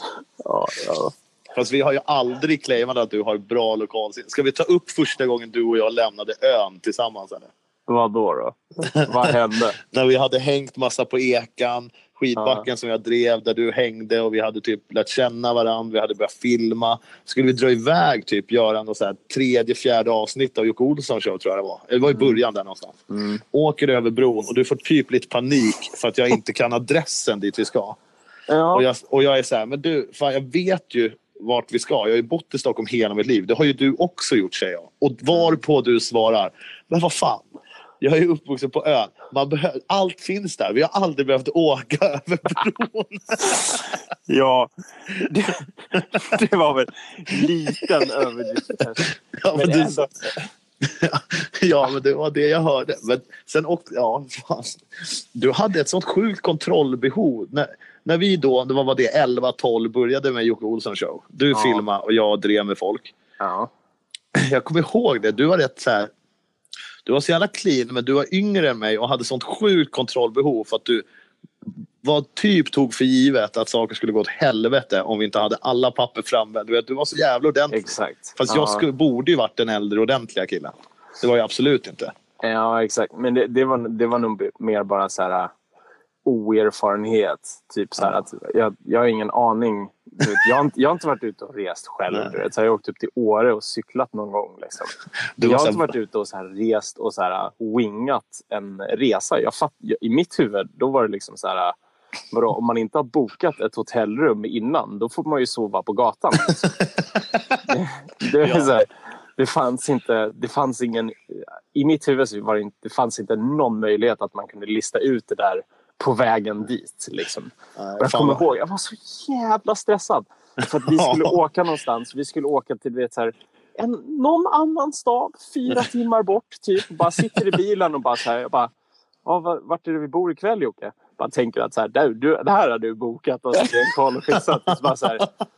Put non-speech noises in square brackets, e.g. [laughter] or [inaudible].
Ja, ja. Fast vi har ju aldrig claimat att du har bra lokalsinne. Ska vi ta upp första gången du och jag lämnade ön tillsammans? Eller? Vad då? då? Vad hände? [laughs] När vi hade hängt massa på Ekan, skidbacken som jag drev där du hängde och vi hade typ lärt känna varandra, vi hade börjat filma. Skulle vi dra iväg typ göra något så här tredje, fjärde avsnitt av Jocke Olsson show tror jag det var. Det var i början där någonstans. Mm. Åker över bron och du får typ lite panik för att jag inte kan adressen dit vi ska. Ja. Och jag, och jag är så här, men du, fan, jag vet ju vart vi ska. Jag har ju bott i Stockholm hela mitt liv. Det har ju du också gjort, säger jag. Och varpå du svarar, men vad fan. Jag är uppvuxen på ön. Man behö- allt finns där. Vi har aldrig behövt åka [laughs] över bron. [laughs] Ja, det, det var väl en liten överdrift. Ja, men Men du, ändå. [laughs] ja, men det var det jag hörde. Men sen åkte, ja, fan. Du hade ett sånt sjukt kontrollbehov. När, när vi då, det var vad det 11-12, började med Jocke Olsson show. Du Ja. filmade och jag drev med folk. Ja. Jag kommer ihåg det. Du var rätt så här... Du var så jävla clean, men du var yngre än mig och hade sånt sjukt kontrollbehov för att du var typ tog för givet att saker skulle gå åt helvete om vi inte hade alla papper framme. Du, vet, du var så jävla ordentlig. Exakt. Fast ja. jag skulle, borde ju varit den äldre ordentliga killen. Det var jag absolut inte. Ja, exakt. Men det, det, var, det var nog mer bara så här äh, oerfarenhet. Typ så här att jag, jag har ingen aning. Vet, jag, har inte, jag har inte varit ute och rest själv. Du vet. Så jag har åkt upp till Åre och cyklat någon gång. Liksom. Jag har inte varit ute och så här rest och så här äh, wingat en resa. Jag fatt, I mitt huvud då var det liksom så här... äh, Vadå, om man inte har bokat ett hotellrum innan, då får man ju sova på gatan. [laughs] det, det, Ja. så här, det fanns inte, det fanns ingen, i mitt huvud så var det, inte, det fanns inte någon möjlighet att man kunde lista ut det där på vägen dit. Liksom. Nej, jag kommer ihåg, jag var så jävla stressad. För att vi skulle åka någonstans. Vi skulle åka till vet, så här, en, någon annan stad, fyra timmar bort. Typ. Bara [laughs] sitter i bilen och bara så här, jag bara, vart är det vi bor ikväll Jocke? Bara tänker att så här, du, du, det här har du bokat och koll och. Och så bara så här,